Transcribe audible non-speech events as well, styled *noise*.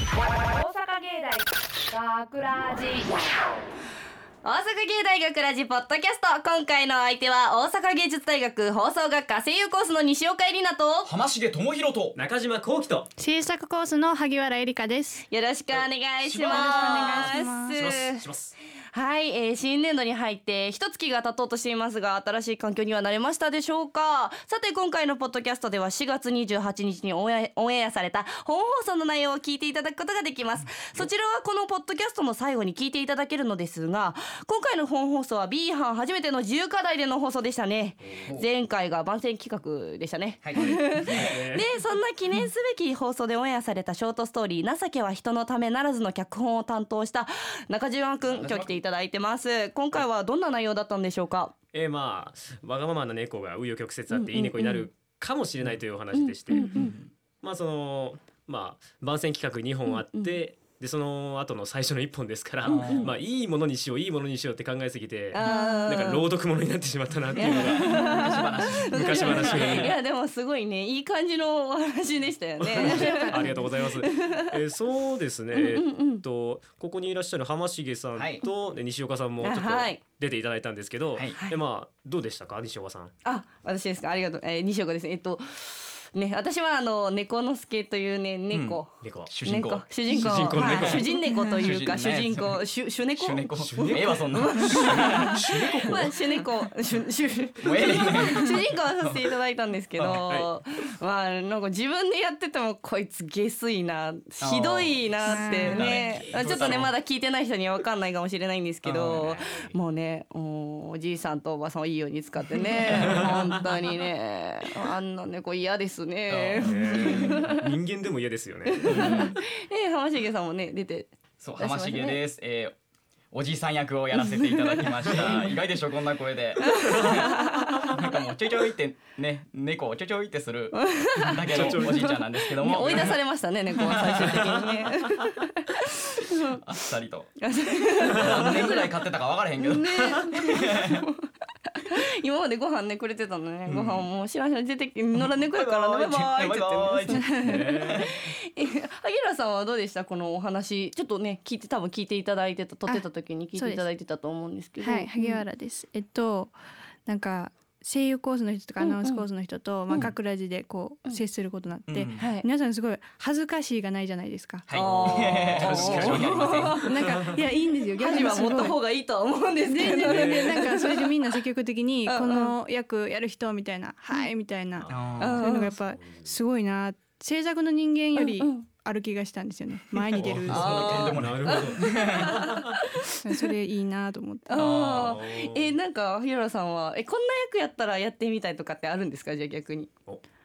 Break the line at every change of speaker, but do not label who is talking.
学ラジ
大阪芸大学ラジポッドキャスト今回の相手は大阪芸術大学放送学科声優コースの西岡えりなと
浜重智弘と
中島幸喜と
制作コースの萩原絵梨香です。
よろしくお願いし
よ
ま
ろしくお願
す
い
しますします
はい、えー新年度に入って一月が経とうとしていますが新しい環境には慣れましたでしょうかさて今回のポッドキャストでは4月28日にオンエアオンエアされた本放送の内容を聞いていただくことができますそちらはこのポッドキャストの最後に聞いていただけるのですが今回の本放送は B 班初めての自由課題での放送でしたね前回が番宣企画でしたね
はい
でそんな記念すべき放送でオンエアされたショートストーリー「情けは人のためならず」の脚本を担当した中島くん今日来ていただいてます今回はどんな内容だったんでしょうか
えー、まあわがままな猫が紆余曲折あっていい猫になるかもしれないというお話でして、まあそのまあ番宣企画2本あって、でその後の最初の1本ですから、まあいいものにしよういいものにしようって考えすぎて、
あ
なんか朗読ものになってしまったなっていうのが昔話が
いやでもすごいねいい感じのお話でしたよ
*laughs*
ね
*laughs* ありがとうございます。えーそうですね。えーっとここにいらっしゃる浜重さんと、ね西岡さんもちょっと
はい
出ていただいたんですけど、
はい
えまあどうでしたか西岡さん。
あ私ですかありがとう、えー、西岡ですねえっとね私はあの猫之助というね猫、
猫。
主人公
猫主人公
主人公の
はい
猫
主人猫というか主
主
人
人公
公主主猫
主猫ええわそんな
*laughs* まあ主猫主主
もうええね
主人公はさせていただいたんですけ
*laughs*
ど、
は
まあなんか自分でやっててもこいつ下水なひどいなってね
あー
ちょっとね
そうだろう
まだ聞いてない人には分かんないかもしれないんですけ *laughs* ど
あ
もうねおおじいさんとおばさんをいいように使ってね
*laughs*
本当にねあんな猫嫌ですね。
人間でも嫌ですよね。
え浜重さんもね出て
そう浜重です、えーおじさん役をやらせていただきました意外でしょこんな声でなんかもうちょいちょいってね猫をちょいちょいってするだけのおじいちゃんなんですけど
ね
も
追い出されましたね猫は最終的にね。*laughs*
*laughs* あっさりと何年ぐらい飼ってたか分からへんけど、
今までご飯ねくれてたのね、ご飯もう知らん知らん出てき野良猫やからねバイバイって言ってね
バイバイって
え萩原さんはどうでしたこのお話ちょっとね聞いて多分聞いていただいてた撮ってた時に聞い
そう
て
で
い
す
ただいてたと思うんですけど
はい、萩原です。えっと、なんか声優コースの人とかアナウンスコースの人と、まあ、学ラジでこう接することになって、
*laughs* うん
はい
皆さんすごい恥ずかしいがないじゃないで
*laughs*
す
*laughs*
か。
はい
あー
確かにありませ *laughs* ん
なんか、いや、いいんですよ。逆
萩
に
は
すご
持っ
い
た方がいいとは思うんですけ
全
どね
然全然なんか *laughs* それでみんな積極的に
うんうん
この役やる人みたいな「はい」みたいな
あ
そういうのがやっぱすごいな制作の人間より
うんうん
ある気がしたんですよね前に出
ー
る
そんなとんでもない
なるほど。
それいいなと思って
あー
ー
えなんか萩原さんはえこんな役やったらやってみたいとかってあるんですかじゃあ逆に